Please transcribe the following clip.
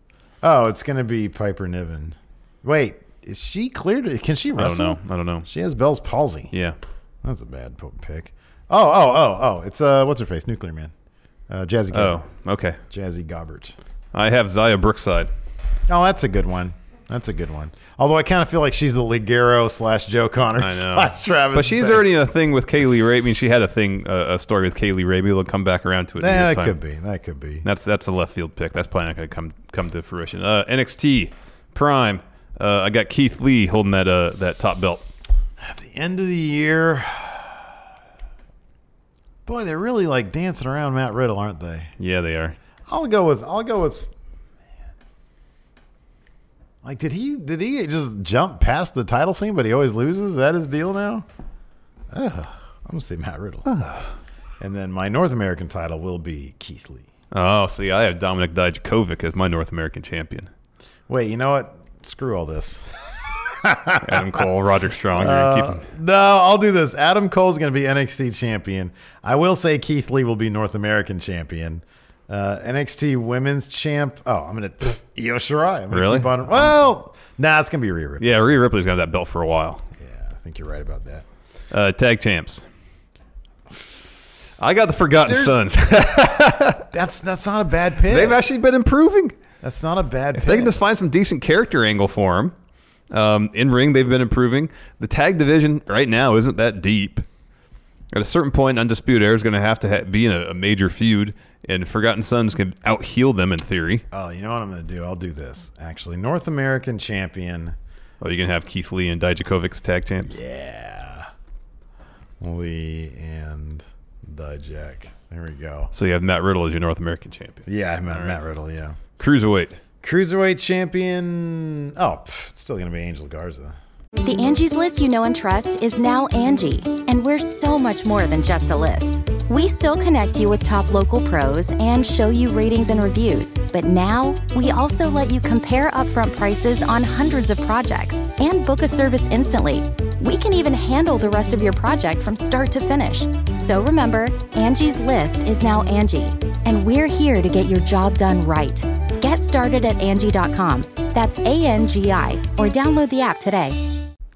Oh, it's going to be Piper Niven. Wait, is she cleared? Can she I don't wrestle? know. I don't know. She has Bell's palsy. Yeah. That's a bad po- pick. Oh, oh, oh, oh! It's uh, what's her face? Nuclear Man. Uh, Jazzy. Oh, Gobbert. okay. Jazzy Gobbert. I have Zaya Brookside. Oh, that's a good one. That's a good one. Although I kind of feel like she's the Ligero slash Joe Connor I know. slash Travis. But she's Banks. already in a thing with Kaylee Ray. I mean, she had a thing, uh, a story with Kaylee Ray. Maybe they'll come back around to it. in Yeah, a year's that time. could be. That could be. That's that's a left field pick. That's probably not going to come come to fruition. Uh, NXT Prime. Uh, I got Keith Lee holding that uh, that top belt. the end of the year. Boy, they're really like dancing around Matt Riddle, aren't they? Yeah, they are. I'll go with I'll go with like did he did he just jump past the title scene but he always loses? Is that his deal now? Ugh. I'm gonna say Matt Riddle. And then my North American title will be Keith Lee. Oh, see, I have Dominic Dijakovic as my North American champion. Wait, you know what? Screw all this. Adam Cole, Roger Strong. you're gonna keep Uh, him. no, I'll do this. Adam Cole's going to be NXT champion. I will say Keith Lee will be North American champion. Uh, NXT Women's Champ. Oh, I'm going to Io Shirai. I'm gonna Really? Keep on, well, nah, it's going to be Rhea Ripley. Yeah, Rhea Ripley's gonna have that belt for a while. I think you're right about that. Uh, tag champs. I got the Forgotten There's- Sons. That's that's not a bad pick. They've actually been improving. that's not a bad If they pick. can just find some decent character angle for him. Um, in ring, they've been improving. The tag division right now isn't that deep. At a certain point, Undisputed Era is going to have to ha- be in a, a major feud, and Forgotten Sons can out heal them in theory. oh, you know what I'm going to do? I'll do this. Actually, North American champion Oh, you can have Keith Lee and Dijakovic as tag champs. Lee and Dijak. There we go. So you have Matt Riddle as your North American champion. Yeah, I meant Matt Riddle. Yeah. Cruiserweight. Cruiserweight champion. Oh, pff, it's still going to be Angel Garza. The Angie's list you know and trust is now Angie, and we're so much more than just a list. We still connect you with top local pros and show you ratings and reviews, but now we also let you compare upfront prices on hundreds of projects and book a service instantly. We can even handle the rest of your project from start to finish. So remember, Angie's list is now Angie, and we're here to get your job done right. Get started at Angie.com. That's A N G I, or download the app today.